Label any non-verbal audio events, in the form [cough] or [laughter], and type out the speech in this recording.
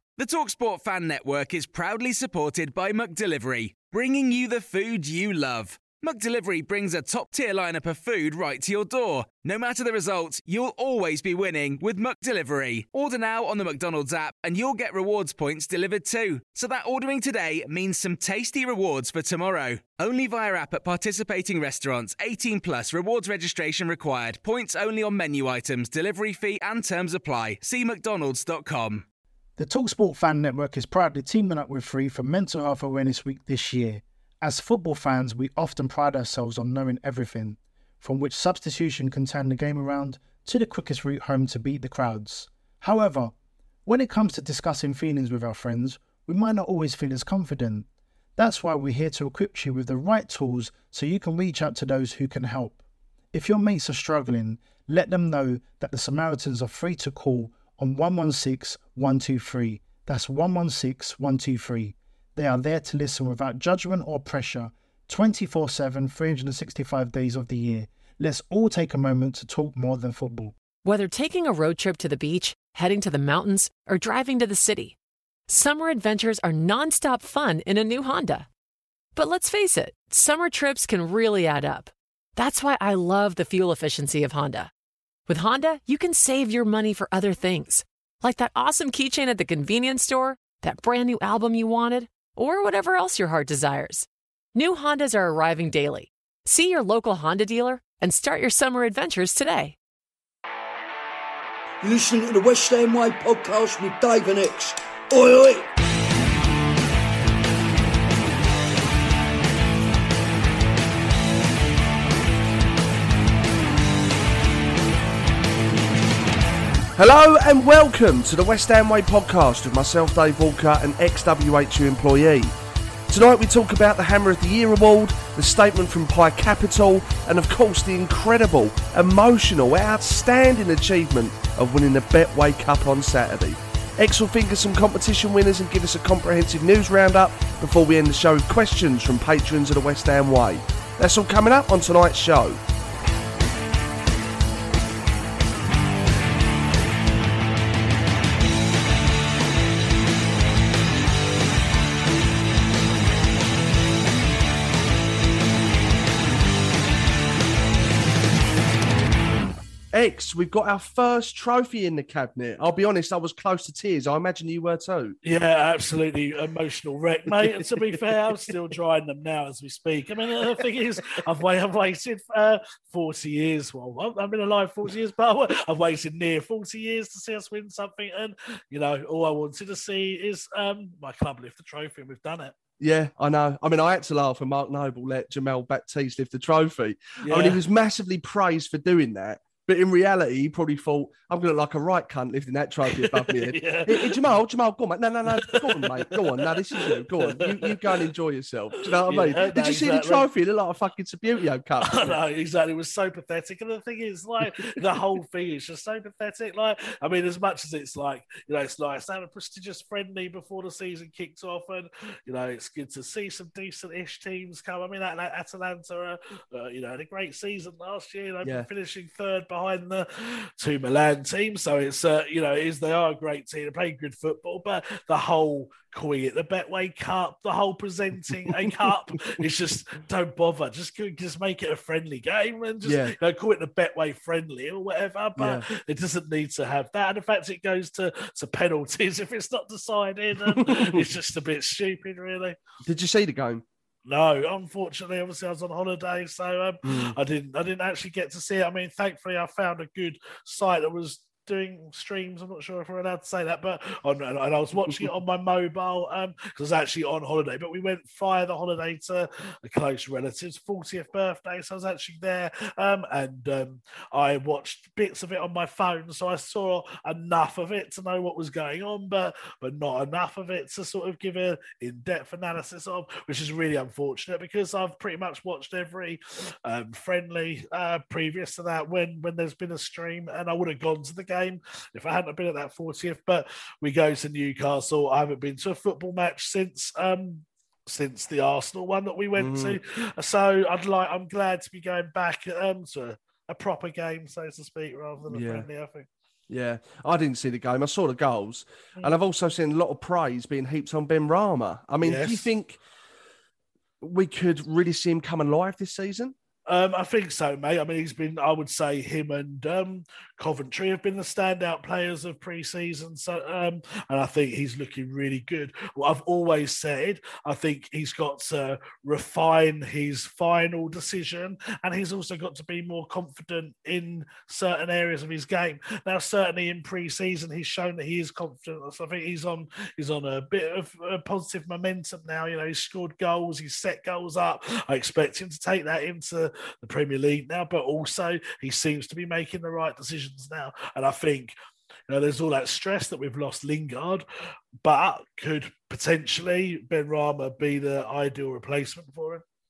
The TalkSport Fan Network is proudly supported by McDelivery, bringing you the food you love. McDelivery brings a top-tier lineup of food right to your door. No matter the result, you'll always be winning with McDelivery. Order now on the McDonald's app and you'll get rewards points delivered too. So that ordering today means some tasty rewards for tomorrow. Only via app at participating restaurants. 18 plus rewards registration required. Points only on menu items, delivery fee and terms apply. See mcdonalds.com. The Talksport Fan Network is proudly teaming up with Free for Mental Health Awareness Week this year. As football fans, we often pride ourselves on knowing everything, from which substitution can turn the game around to the quickest route home to beat the crowds. However, when it comes to discussing feelings with our friends, we might not always feel as confident. That's why we're here to equip you with the right tools so you can reach out to those who can help. If your mates are struggling, let them know that the Samaritans are free to call on 116 123. That's 116 123. They are there to listen without judgment or pressure 24 7, 365 days of the year. Let's all take a moment to talk more than football. Whether taking a road trip to the beach, heading to the mountains, or driving to the city, summer adventures are nonstop fun in a new Honda. But let's face it, summer trips can really add up. That's why I love the fuel efficiency of Honda. With Honda, you can save your money for other things, like that awesome keychain at the convenience store, that brand new album you wanted or whatever else your heart desires. New Hondas are arriving daily. See your local Honda dealer and start your summer adventures today. You're listening to the West Way podcast with Dave and Ex. Oi, oi! Hello and welcome to the West Ham Way podcast with myself, Dave Walker, an ex WHU employee. Tonight we talk about the Hammer of the Year award, the statement from PAI Capital, and of course the incredible, emotional, outstanding achievement of winning the Betway Cup on Saturday. Ex will of some competition winners and give us a comprehensive news roundup before we end the show with questions from patrons of the West Ham Way. That's all coming up on tonight's show. Ex, we've got our first trophy in the cabinet. I'll be honest, I was close to tears. I imagine you were too. Yeah, absolutely emotional wreck, mate. And to be fair, I'm still drying them now as we speak. I mean, the thing is, I've, waited, I've waited uh, 40 years. Well, I've been alive 40 years, but I've waited near 40 years to see us win something. And, you know, all I wanted to see is um, my club lift the trophy, and we've done it. Yeah, I know. I mean, I had to laugh when Mark Noble let Jamal Baptiste lift the trophy. Yeah. I mean, he was massively praised for doing that. But in reality, he probably thought, I'm going to look like a right cunt lifting that trophy above me. [laughs] head." Yeah. Hey, hey, Jamal, Jamal, go on, mate. No, no, no. Go on, mate. Go on. No, this is you. Go on. You, you go and enjoy yourself. Do you know what I mean? Yeah, Did you see the trophy? It looked like a fucking Subbuteo cup. [laughs] I know, exactly. It was so pathetic. And the thing is, like, the whole thing is just so pathetic. Like, I mean, as much as it's like, you know, it's nice to have a prestigious friendly before the season kicks off, and, you know, it's good to see some decent ish teams come. I mean, At- At- Atalanta, uh, uh, you know, had a great season last year, you know, Yeah. finishing third behind the two Milan teams. So it's, uh, you know, it is, they are a great team. They play good football, but the whole calling it the Betway Cup, the whole presenting a [laughs] cup, it's just don't bother. Just just make it a friendly game and just Yeah. you know, call it the Betway friendly or whatever. But it doesn't need to have that. And in fact, it goes to, to penalties [laughs] if it's not decided. And [laughs] it's just a bit stupid, really. Did you see the game? No, unfortunately, obviously I was on holiday, so um, Hmm. I didn't. I didn't actually get to see it. I mean, thankfully, I found a good site that was doing streams. I'm not sure if we're allowed to say that, but on and I was watching it on my mobile um because I was actually on holiday. But we went via the holiday to a close relative's 40th birthday, so I was actually there. Um, and um, I watched bits of it on my phone, so I saw enough of it to know what was going on, but but not enough of it to sort of give an in-depth analysis of, which is really unfortunate because I've pretty much watched every um, friendly uh, previous to that when when there's been a stream, and I would have gone to the game if I hadn't been at that 40th. But we go to Newcastle. I haven't been to a football match since um, since the Arsenal one that we went Mhm. to. So I'd like I'm glad to be going back um, to a proper game, so to speak, rather than a Yeah. friendly. I think. Yeah, I didn't see the game. I saw the goals, Mm. and I've also seen a lot of praise being heaped on Ben Rama. I mean, do you think we could really see him come alive this season? Um, I think so, mate. I mean, he's been, I would say, him and um, Coventry have been the standout players of pre-season. So, um, and I think he's looking really good. What I've always said, I think he's got to refine his final decision, and he's also got to be more confident in certain areas of his game. Now, certainly in pre-season, he's shown that he is confident. So I think he's on, he's on a bit of uh, positive momentum now. You know, he's scored goals, he's set goals up. I expect him to take that into the Premier League now, but also he seems to be making the right decisions now. And I think, you know, there's all that stress that we've lost Lingard, but could potentially Benrahma be the ideal replacement for him?